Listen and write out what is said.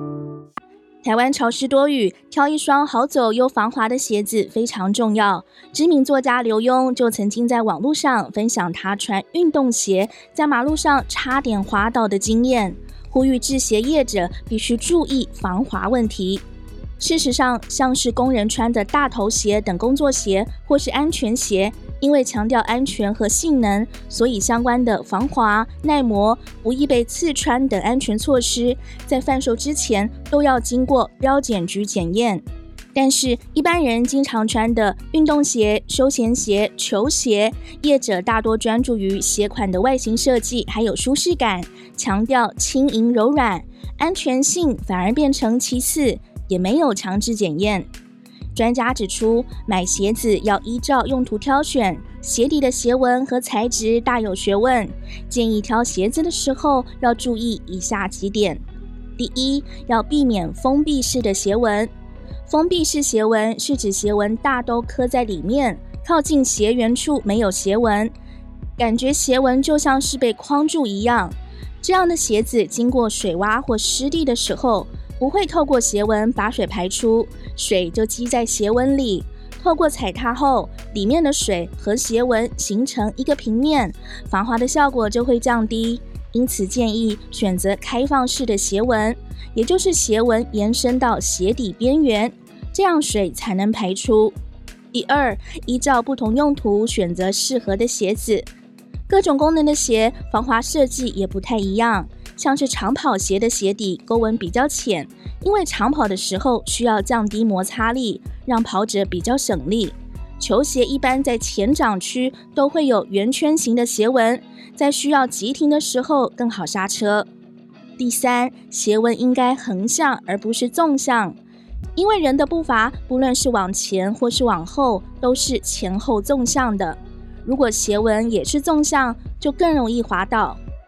台湾潮湿多雨，挑一双好走又防滑的鞋子非常重要。知名作家刘墉就曾经在网络上分享他穿运动鞋在马路上差点滑倒的经验，呼吁制鞋业者必须注意防滑问题。事实上，像是工人穿的大头鞋等工作鞋或是安全鞋，因为强调安全和性能，所以相关的防滑、耐磨、不易被刺穿等安全措施，在贩售之前都要经过标检局检验。但是，一般人经常穿的运动鞋、休闲鞋、球鞋，业者大多专注于鞋款的外形设计，还有舒适感，强调轻盈柔软，安全性反而变成其次。也没有强制检验。专家指出，买鞋子要依照用途挑选，鞋底的鞋纹和材质大有学问。建议挑鞋子的时候要注意以下几点：第一，要避免封闭式的鞋纹。封闭式鞋纹是指鞋纹大都刻在里面，靠近鞋缘处没有鞋纹，感觉鞋纹就像是被框住一样。这样的鞋子经过水洼或湿地的时候，不会透过鞋纹把水排出，水就积在鞋纹里。透过踩踏后，里面的水和鞋纹形成一个平面，防滑的效果就会降低。因此建议选择开放式的鞋纹，也就是鞋纹延伸到鞋底边缘，这样水才能排出。第二，依照不同用途选择适合的鞋子，各种功能的鞋防滑设计也不太一样。像是长跑鞋的鞋底沟纹比较浅，因为长跑的时候需要降低摩擦力，让跑者比较省力。球鞋一般在前掌区都会有圆圈形的鞋纹，在需要急停的时候更好刹车。第三，鞋纹应该横向而不是纵向，因为人的步伐不论是往前或是往后都是前后纵向的，如果鞋纹也是纵向，就更容易滑倒。